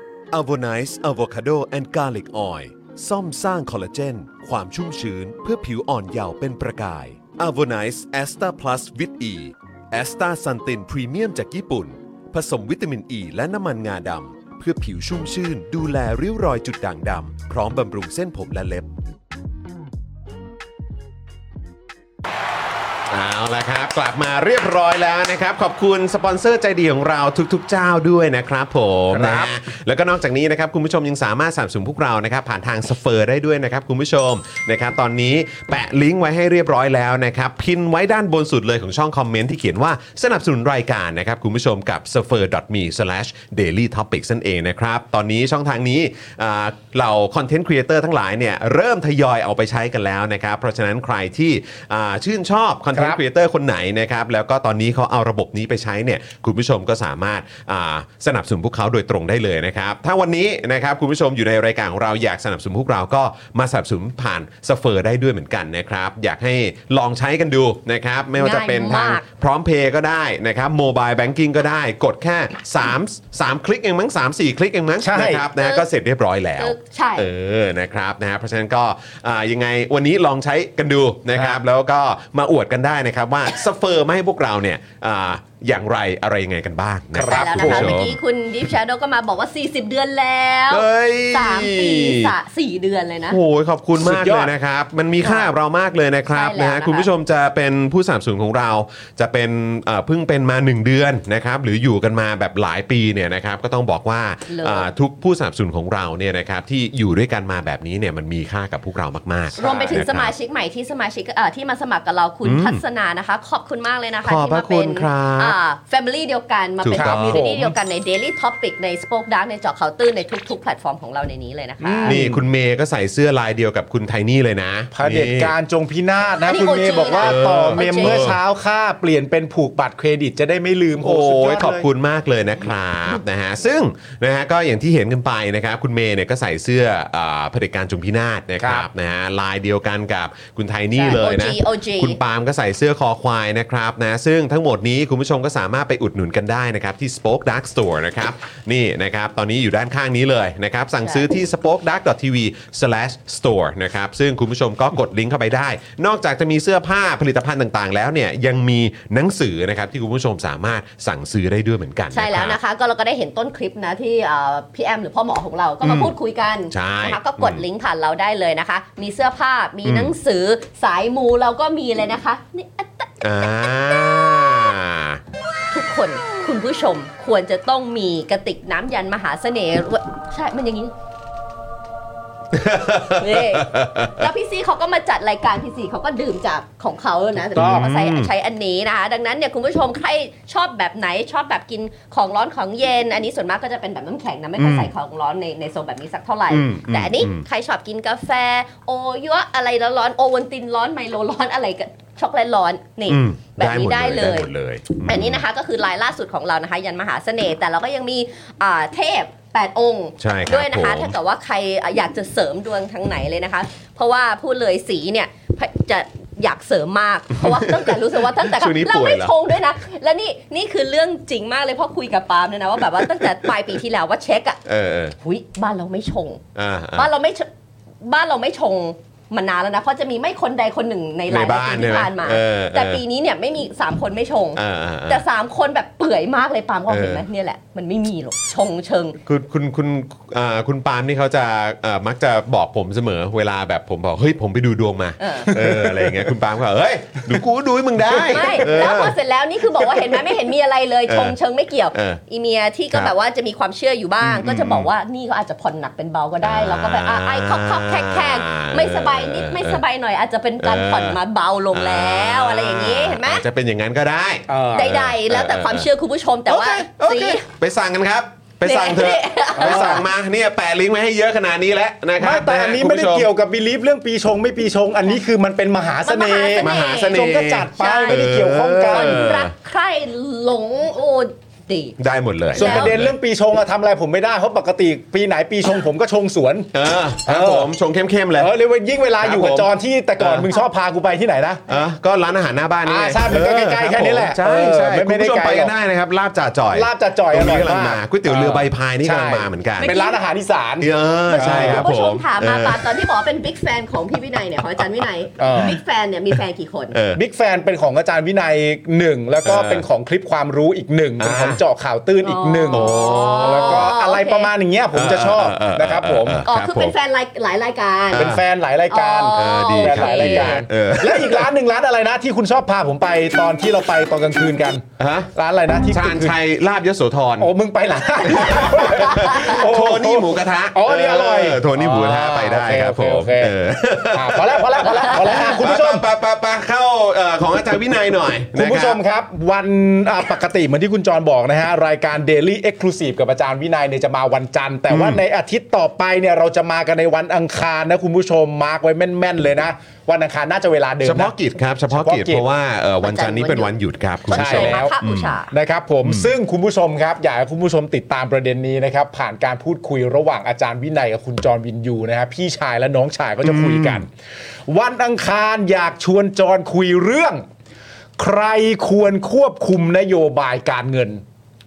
a v o n i c e Avocado and Garlic Oil ซ่อมสร้างคอลลาเจน ความชุ่มชื้นเพื่อผิวอ่อนเยาว์เป็นประกาย a v o n i c e a s t a Plus with E a s t a s u n t i n Premium จากญี่ปุ่น ผสมวิตามินอ e ีและน้ำมันงาดำ เพื่อผิวชุ่มชื่น ดูแลริ้วรอยจุดด่างดำ พร้อมบำรุงเส้นผมและเล็บ เอาละครับกลับมาเรียบร้อยแล้วนะครับ ขอบคุณสปอนเซอร์ใจดีของเราทุกๆ เจ้าด้วยนะครับผมนะฮะแล้วก็นอกจากนี้นะครับคุณผู้ชมยังสามารถสนับสนุนพวกเรานะครับผ่านทางสเฟอร์ได้ด้วยนะครับคุณผู้ชมนะครับตอนนี้แปะลิงก์ไว้ให้เรียบร้อยแล้วนะครับพินไว้ด้านบนสุดเลยของช่องคอมเมนต์ที่เขียนว่าสนับสนุนรายการนะครับคุณผู้ชมกับ s f e r m e d a i l y t o p i c นั่นเองนะครับตอนนี้ช่องทางนี้อ่าเหล่าคอนเทนต์ครีเอเตอร์ทั้งหลายเนี่ยเริ่มทยอยเอาไปใช้กันแล้วนะครับเพราะฉะนั้นใครที่อ่าชื่นชอบคอนเทน ครั ต์ บ ครีเอเตอร์คนไหนนะครับแล้วก็ตอนนี้เขาเอาระบบนี้ไปใช้เนี่ยคุณผู้ชมก็สามารถอ่าสนับสนุนพวกเขาโดยตรงได้เลยนะครับถ้าวันนี้นะครับคุณผู้ชมอยู่ในรายการของเราอยากสนับสนุนพวกเราก็มาสนับสนุนผ่านสเฟอร์ได้ด้วยเหมือนกันนะครับอยากให้ลองใช้กันดูนะครับไม่ว่าจะเป็นทาง ง่ายมาก พร้อมเพย์ก็ได้นะครับโมบายแบงกิ้งก็ได้กดแค่3 3คลิกเองมั้ง3 4 คลิกเองมั้ง ใช่ นะครับนะก็เสร็จเรียบร้อยแล้ว ใช่ เออ นะครับ นะฮะเพราะฉะนั้นก็อ่ายังไงวันนี้ลองใช้กันดูนะครับ แล้วก็มาอวดกันได้นะครับว่าสเฟอร์มาให้พวกเราเนี่ยอ่าอย่างไรอะไรยังไงกันบ้างนะค ไป รับณแล้วนะคะ ผู้ช เมื่อกี้คุณดิฟชาโดก็มาบอกว่า 40 เดือนแล้ว เฮ้ย สามปีสะสี่เดือนเลยนะ โอ้ยขอบคุณมา สุ ก ดย เล อด ยนะครับ มันมีค่ากับเรามากเลยนะครับ ใช่แล้ว นะฮะ นะคะ คุณผู้ชมจะเป็นผู้สนับสนุนของเรา จะเป็นเอ่อเพิ่งเป็นมา 1 เดือนนะครับ หรืออยู่กันมาแบบหลายปีเนี่ยนะครับ ก็ต้องบอกว่าอ่าทุกผู้สนับสนุนของเราเนี่ยนะครับที่อยู่ด้วยกันมาแบบนี้เนี่ยมันมีค่ากับพวกเรามากๆ รวมไปถึง นะค ส บ มาชิกใหม่ที่สมาชิกเอ่อที่มาสมัครกับเราคุณ อืม ทัศนานะคะ ขอบคุณมากเลยนะคะ ขอบ ที่ พระ มาเป็น คุณครับ อ่า family เดียวกันมา ถูก เป็น ครับ community ผม เดียวกันใน daily topic ใน spoke dark ในเจาะเขาน์ตื้นในทุก ๆ แพลตฟอร์มของเราในนี้เลยนะคะ นี่คุณเมย์ก็ใส่เสื้อลายเดียวกับคุณไทนี่เลยนะ เผด็จการจงพินาศนะ อันนี้ คุณเมย์ OG บอกว่า นะ ต่อเมม OG เมื่อเช้าค่าเปลี่ยนเป็นผูกบัตรเครดิตจะได้ไม่ลืม โอ้ สุดด ย เล ขอบคุณมากเลยนะครับนะฮะซึ่งนะฮะก็อย่างที่เห็นกันไปนะครับคุณเมย์เนี่ยก็ใส่เสื้ออ่าเผด็จการจงพินาศนะครั ครับ บ นะฮะลายเดียวกันกับคุณไทนี่ ใช่ เลยนะ OG OG คุณปาล์มก็ใส่เสื้อคอควายนะครับนะซึ่งทั้งหมดนี้คุณผู้ชมก็สามารถไปอุดหนุนกันได้นะครับที่ Spoke Dark Store นะครับนี่นะครับตอนนี้อยู่ด้านข้างนี้เลยนะครับสั่งซื้อที่ spokedark.tv/store นะครับซึ่งคุณผู้ชมก็กดลิงก์เข้าไปได้ นอกจากจะมีเสื้อผ้าผลิตภัณฑ์ต่างๆ แล้วเนี่ยยังมีหนังสือนะครับที่คุณผู้ชมสามารถสั่งซื้อได้ด้วยเหมือนกัน ใช่แล้ว รับ นะคะ ก็เราก็ได้เห็นต้นคลิปนะที่เอ่อพี่แอมหรือพ่อหมอของเราก็มาพูดคุยกัน ใช่ นะคะก็กด อืม ลิงก์ผ่านเราได้เลยนะคะ มีเสื้อผ้ามี อืม หนังสือสายมูเราก็มีเลยนะคะนี่อัตตะ อ่า ทุกคนคุณผู้ชมควรจะต้องมีกระติกน้ำยันมหาเสน่ห์ด้วยใช่มันอย่า งนี้ นี่แล้วพี่ซีเขาก็มาจัดรายการพี่ซีเขาก็ดื่มจากของเขานะแต่เขาก็ใช้ใช้อันนี้นะคะ ดังนั้นเนี่ยคุณผู้ชมใครชอบแบบไหนชอบแบบกินของร้อนของเย็น อันนี้ส่วนมากก็จะเป็นแบบน้ำแข็งนะไม่ค่อยใส่ของร้อนในในโซนแบบนี้สักเท่าไหร่ อืม แต่อันนี้ อืม ใครชอบกินกาแฟ โอเยอะอะไรร้อนๆโอวันตินร้อนไมโลร้อนอะไรกันช็อกโกแลตร้อนนี่ อืม แบบนี้ได้เลย ได้หมดเลย อันนี้นะคะก็คือลายล่าสุดของเรานะคะ ยันมหาเสน่ห์แต่เราก็ยังมีอ่าเทพ 8 องค์ ใช่ครับ ด้วยนะคะ ผม ถ้าเกิดว่าใครอยากจะเสริมดวงทางไหนเลยนะคะ เพราะว่าพูดเลยสีเนี่ยจะอยากเสริมมากเพราะว่าตั้งแต่รู้สึกว่าตั้งแต่ ช่วงนี้ เรา ป่วย ไม่ เหรอ ชงด้วยนะ และนี่นี่คือเรื่องจริงมากเลยเพราะคุยกับปาล์มเนี่ยนะว่าแบบว่าตั้งแต่ปลายปีที่แล้วว่าเช็คอะ เออเออ หุยบ้านเราไม่ชง อ่า บ้า อ่า นเราไม่ชบ้านเราไม่ชงมานานแล้วนะเพราะจะมีไม่คนใดคนหนึ่งในหลาย ในบ้า ปี นใช่ ที่ ไหม ผ่านมา เออเออ แต่ปีนี้เนี่ยไม่มีสามคนไม่ชง อ่าอ่าอ่า แต่ 3 คนแบบเปื่อยมากเลยปาล์มก็ เออ เห็นไหมเนี่ยแหละ มันไม่มีหรอกชงเชิง คุณคุณคุณอ่าคุณปาล์มนี่เขาจะเอ่อมักจะบอกผมเสมอเวลาแบบผมบอกเฮ้ยผมไปดูดวงมา เออ เอออะไรอย่างเงี้ยคุณปาล์มก็บอกเฮ้ยดูกูดูให้มึงได้ ไม่ เออ แล้วพอเสร็จแล้วนี่คือบอกว่าเห็นไหมไม่เห็นมีอะไรเลย เออ ชงเชิงไม่เกี่ยว เออ อีเมียที่คก็รับ แบบว่าจะมีความเชื่ออยู่บ้าง อืม ก็จะบอกว่านี่ก็อาจจะผ่อนหนักเป็นเบาก็ได้เราก็แบบอ่ะไอ้คอกคอกแขกแขกไม่สบายนิดไม่สบายหน่อยอาจจะเป็นการ เออ ผ่อนมาเบาลงแล้วอะไรอย่างนี้เห็นไหม อาจจะเป็นอย่างนั้นก็ได้ เออ ใดๆแล้วแต่ความเชื่อคุณผู้ชมแต่ว่า โอเคโอ สี เคไปสั่งกันครับ ไปสั่งเถ เนี่ อะ ย ไปสั่งมาเนี่ยแปะลิงก์ไว้ให้เยอะขนาดนี้แล้วนะครับ ไม่แต่อันนี้ไม่ได้เกี่ยวกับบิลีฟเรื่องปีชงไม่ปีชง อันนี้คือมันเป็นมหาเสน่ห์ มัมนม หา หา เส เสน่ชน่ห์ง ห์ ก็จัดไปไม่ได้เกี่ยวข้องกั เอ น คนรักใครหลงโอ้ดี ได้หมดเลย ส่วนประเด็น ได้หมลย เรื่องปีชงอะทำอะไรผมไม่ได้ เพราะปกติปีไหนปีชงผมก็ชงสวน เออครับ เออ ผมชงเข้มๆเลย เออเลยเว้ยยิ่งเวลาอยู่กับ ครับผม จอนที่แต่ก่อน เออ มึงชอบพากูไปที่ไหนนะ เออก็ร้านอาหารหน้าบ้านนี่ อ่า ไง ใช่มันก็ใกล้ๆแค่นี้แหละ ใช่ใช่ เออไม่ คุณ ได้ ผู้ชม ไกล ไปกัน หรอก ได้นะครับลาบจ่าจ่อย ลาบจ่าจ่อย ตรงนี้ อร่ กำลัอยง มาก มาก๋วยเตี๋ยวเรือใบพายนี่ ใช่ กำลังมาเหมือนกัน เป็นร้านอาหารอีสาน เออใช่ครับ คุณผู้ ผ ช ม มถามมาปาตอนที่บอกว่าเป็นบิ๊กแฟนของพี่วินัยเนี่ยของอาจารย์วินัย เออ บิ๊กแฟนเนี่ยมีแฟนกี่คน เออ บิ๊กแฟนเป็นของอาจารย์วินัยหนึ่งแล้วก็ เออ เป็นของคลิปความรู้อีกหนึ่งเป็นของ เจาะข่าวตื้นอีกหนึ่ง อ๋อ แล้วก็อะไรประมาณอย่างเงี้ยผมจะชอบ เออเออเออ นะครับผมอ๋อเครับ คือเป็น ผม แฟนรายหลายรายการ เป็นแฟนหลายรายการ อ๋อ เออดี แต่ ค ห รับ ลายรายการ เออ และอีกร้านหนึ่งร้านอะไรนะที่คุณชอบพาผมไปตอนที่เราไปตอนกลางคืนกัน ฮะ ร้านอะไรนะที่ ชาญ กลงคืน ชัยลาบยโสธร โอ้มึงไปหลายร้าน โทนี่หมูกระทะ อ๋ออันนี้อร่อย เโทนี่หมูกระทะไปได้ครับผม โอเคโอเค เออ อ่ะพอแล้วพอแล้วพอแล้วพอแล้วอ่ะคุณผู้ชม ไปไปไปเข้าเอ่อของอาจารย์วินัยหน่อยนะ คุณผู้ชม ครับ ครับวันอ่าปกติเหมือนที่คุณจรบอกนะฮะ รายการ Daily Exclusive กับอาจารย์วินัยเนี่ยจะมาวันจันทร์แต่ว่าในอาทิตย์ต่อไปเนี่ยเราจะมากันในวันอังคารนะคุณผู้ชมมาร์กไว้แม่นๆเลยนะ วันอังคารน่าจะเวลาเดิม เฉ น พาะกิจครับ เฉพาะกิจ เฉพาะกิจ เพราะว่าเอ่อวันจันทร์นี้เป็นวันหยุดครับคุณ ต้น ผู้ เช ช ย มใช่มาแล้ว พระบูชา นะครับผมซึ่งคุณผู้ชมครับ อยากให้คุณผู้ชมติดตามประเด็นนี้นะครับ ผ่านการพูดคุยระหว่างอาจารย์วินัยกับคุณจรวินยูนะครับพี่ชายและน้องชายก็จะคุยกัน วันอังคารอยากชวนจรคุยเรื่อง ใครควรควบคุมนโยบายการเงิน